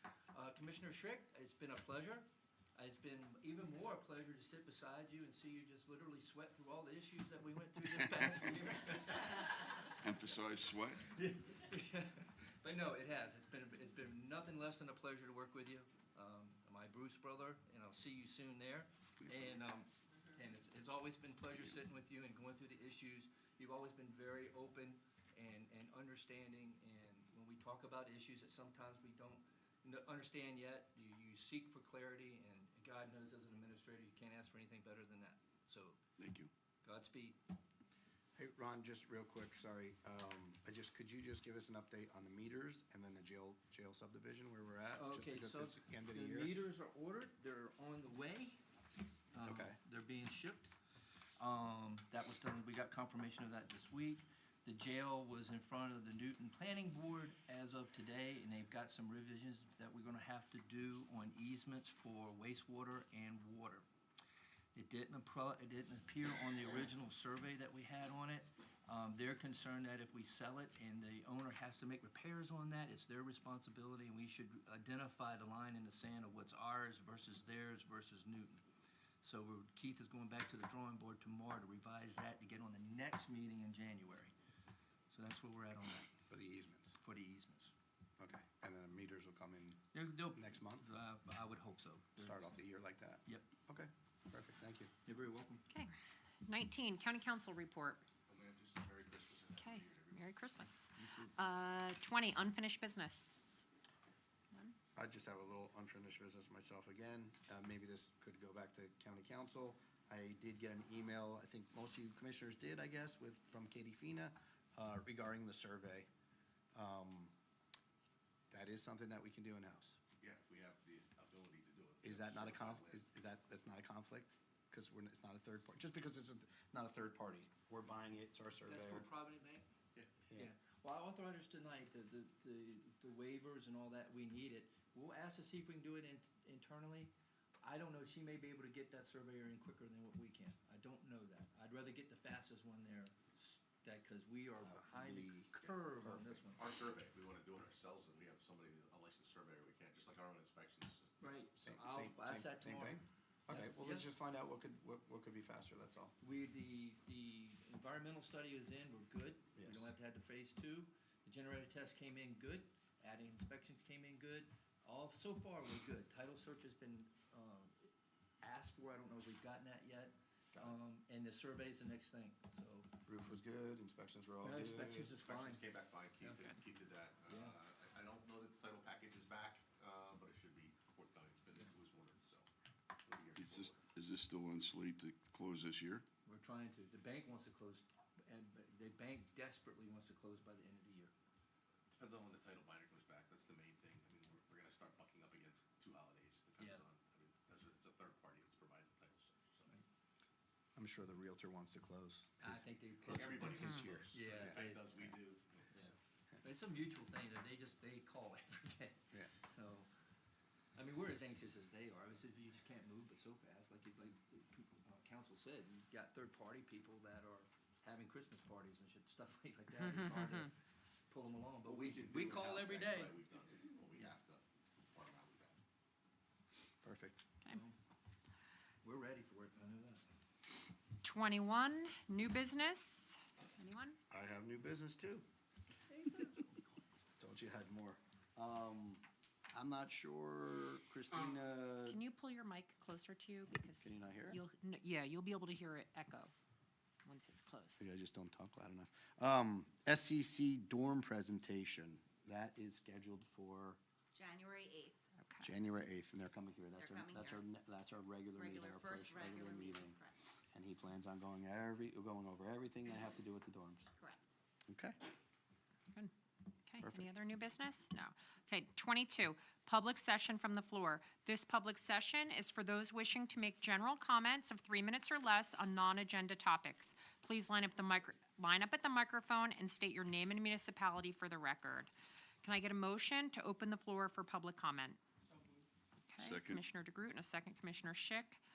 Uh, Commissioner Schrick, it's been a pleasure. It's been even more a pleasure to sit beside you and see you just literally sweat through all the issues that we went through this past year. Emphasize sweat. But no, it has. It's been, it's been nothing less than a pleasure to work with you. Um, my Bruce brother, and I'll see you soon there. And, um, and it's, it's always been a pleasure sitting with you and going through the issues. You've always been very open and, and understanding, and when we talk about issues that sometimes we don't kn- understand yet, you, you seek for clarity, and God knows as an administrator, you can't ask for anything better than that. So Thank you. Godspeed. Hey, Ron, just real quick, sorry. Um, I just, could you just give us an update on the meters and then the jail, jail subdivision where we're at? Just Okay, because so it's the End of the The year. meters are ordered, they're on the way. Um, Okay. They're being shipped. Um, that was done, we got confirmation of that this week. The jail was in front of the Newton Planning Board as of today, and they've got some revisions that we're gonna have to do on easements for wastewater and water. It didn't appro, it didn't appear on the original survey that we had on it. Um, they're concerned that if we sell it and the owner has to make repairs on that, it's their responsibility, and we should identify the line in the sand of what's ours versus theirs versus Newton. So we're- Keith is going back to the drawing board tomorrow to revise that to get on the next meeting in January. So that's where we're at on that, For the easements, for the easements. okay. And then the meters will come in, They're- they'll- Next month? Uh, I would hope so. start off the year like that? Yep, Okay, perfect, thank you. you're very welcome. Okay. Nineteen, county council report. Oh, man, just Merry Christmas and Okay, Happy New Year Merry to everyone. Christmas. Uh, twenty, unfinished business. I just have a little unfinished business myself again. Uh, maybe this could go back to county council. I did get an email, I think most of you commissioners did, I guess, with, from Katie Fina, uh, regarding the survey. Um, that is something that we can do in-house. Yeah, if we have the ability to do it. Is that not a Sure, conf, is, is that, that's not a conflict? Because we're, n- it's not a third party, just because it's with- not a third party, we're buying it, it's our That's for surveyor. Provident Bank? Yeah. Yeah, well, I authorized us tonight, the, the, the- the waivers and all that, we need it. We'll ask to see if we can do it in, internally. I don't know, she may be able to get that surveyor in quicker than what we can. I don't know that. I'd rather get the fastest one there, s- that, cause we are behind the Uh, we- curve on this one. Our survey, if we wanna do it ourselves and we have somebody, a licensed surveyor, we can't, just like our own inspections. Right, so Same- I'll same- ask same- that same tomorrow. thing? Okay, well, let's Yeah. just find out what could, what, what could be faster, that's all. We, the, the environmental study is in, we're good. We Yes. don't have to have the phase two. The generator test came in good, adding inspections came in good. All, so far, we're good. Title search has been, um, asked for, I don't know if we've gotten that yet. Got it. Um, and the survey's the next thing, so, Roof was good, inspections were all No, good. inspections is fine. Inspections came back fine, Keith, Okay. did- Keith did that. Uh, Yeah. I, I don't know that the title package is back, uh, but it should be forthcoming, it's been, it was ordered, so. we'll be here Is this, shortly. is this still on slate to close this year? We're trying to, the bank wants to close, and the bank desperately wants to close by the end of the year. Depends on when the title binder comes back, that's the main thing. I mean, we're, we're gonna start bucking up against two holidays, depends Yeah. on, I mean, that's, it's a third party that's providing the title search, so. I'm sure the realtor wants to close. I his- think they his- close. Everybody his this year. years. Yeah. Bank does, we do. Yeah. It's a mutual thing that they just, they call every day. Yeah. So, I mean, we're as anxious as they are. Obviously, you just can't move but so fast. Like, you like the people, uh, council said, you've got third-party people that are having Christmas parties and shit, stuff like like that. It's hard to pull them along, but What we, can we do call in-house, every that's day. what We've done, what we have to farm out with that. Perfect. Okay. We're ready for it, I know that. Twenty-one, new business. Anyone? I have new business too. Told you I had more. Um, I'm not sure, Christina, Can you pull your mic closer to Um, you because? Can you not hear it? You'll, no, yeah, you'll be able to hear it echo once it's close. Maybe I just don't talk loud enough. Um, SCC dorm presentation, that is scheduled for January eighth, Okay. January eighth, and they're coming here. That's They're our, coming that's here. our, ne- that's our regular meeting, regular, our first first regular meeting. correct, And he plans on going every, going over everything they have to do with the dorms. correct. Okay. Good. Okay, any Perfect. other new business? No. Okay, 22, public session from the floor. This public session is for those wishing to make general comments of three minutes or less on non-agenda topics. Please line up the micro, line up at the microphone and state your name and municipality for the record. Can I get a motion to open the floor for public comment? Okay, Second. Commissioner DeGroot and a second Commissioner Schick.